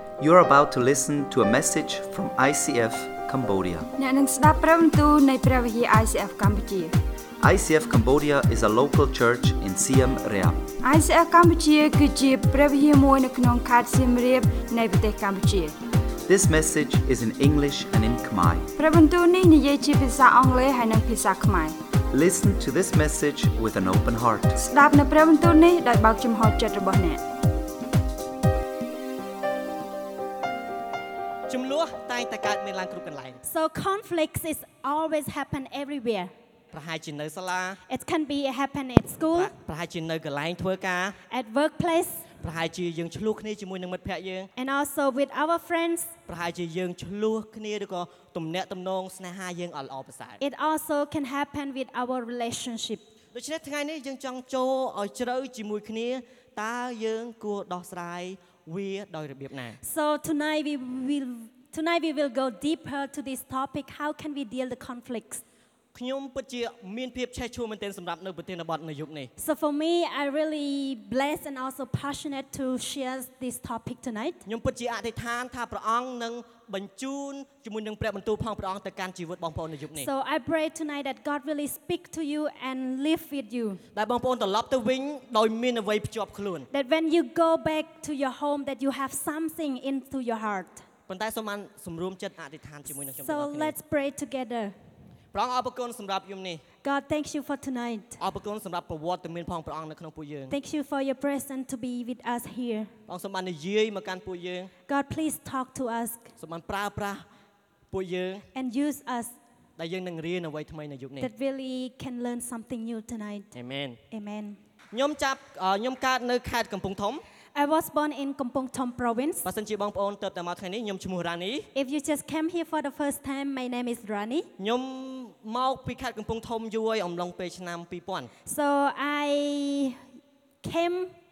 You're about to listen to a message from ICF Cambodia. អ្នកនឹងស្ដាប់ព្រឹមទូរនៃព្រះវិហារ ICF កម្ពុជា ICF Cambodia is a local church in Siem Reap. ICF កម្ពុជាគឺជាព្រះវិហារមួយនៅក្នុងខេត្តសៀមរាបនៃប្រទេសកម្ពុជា This message is in English and in Khmer. ព្រះបន្ទូរនេះនិយាយជាភាសាអង់គ្លេសហើយនិងភាសាខ្មែរ Listen to this message with an open heart. ស្ដាប់នៅព្រះបន្ទូរនេះដោយបើកចំហចិត្តរបស់អ្នក ចំនួនតែងតែកើតមានឡើងគ្រប់កន្លែង So conflicts is always happen everywhere. ប្រហែលជានៅសាលា It can be happen at school, ប្រហែលជានៅកន្លែងធ្វើការ at workplace, ប្រហែលជាយើងឆ្លោះគ្នាជាមួយនឹងមិត្តភ័ក្តិយើង and also with our friends. ប្រហែលជាយើងឆ្លោះគ្នាឬក៏ទំនាក់ទំនងស្នេហាយើងអត់ល្អប្រសើរ It also can happen with our relationship. ដូច្នេះថ្ងៃនេះយើងចង់ចូលឲ្យជ្រៅជាមួយគ្នាតើយើងគួរដោះស្រាយវាដោយរបៀបណា So tonight we will tonight we will go deeper to this topic. How can we deal the conflicts? ខ្ញុំពិតជាមានភាពឆេះឈួលមែនទែនសម្រាប់នៅប្រធានបទនៅយុគនេះ So for me, I really blessed and also passionate to share this topic tonight. ខ្ញុំពិតជាអធិដ្ឋានថាព្រះអង្គនឹងបញ្ជូនជាមួយនឹងព្រះបន្ទូលផងព្រះអង្គទៅកាន់ជីវិតបងប្អូននៅយុគនេះ So I pray tonight that God really speak to you and live with you. ដែលបងប្អូនត្រឡប់ទៅវិញដោយមានអ្វីភ្ជាប់ខ្លួន that when you go back to your home that you have something into your heart ប៉ុន្តែសូមបានសម្រួមចិត្តអធិដ្ឋានជាមួយនឹងខ្ញុំទាំងអ so ស់គ្នា let's pray together ព្រះអង្គអរគុណសម្រាប់យមនេះ god thank you for tonight អរគុណសម្រាប់ប្រវត្តិមានផងព្រះអង្គនៅក្នុងពួកយើង thank you for your presence to be with us here ព្រះអង្គសូមបាននិយាយមកកាន់ពួកយើង god please talk to us សូមបានប្រើប្រាស់ពួកយើង and use us ដែលយើងនឹងរៀនអ្វីថ្មីនៅយុគនេះ that really can learn something new tonight អេមែន amen ខ្ញុំចាប់អឺខ្ញុំកើតនៅខេត្តកំពង់ធំ i was born in kampong thom province បើសិនជាបងប្អូនទៅតែមកថ្ងៃនេះខ្ញុំឈ្មោះរ៉ានី if you just came here for the first time my name is rani ខ្ញុំមកពីខេត្តកំពង់ធំយូរហើយអំឡុងពេលឆ្នាំ so i came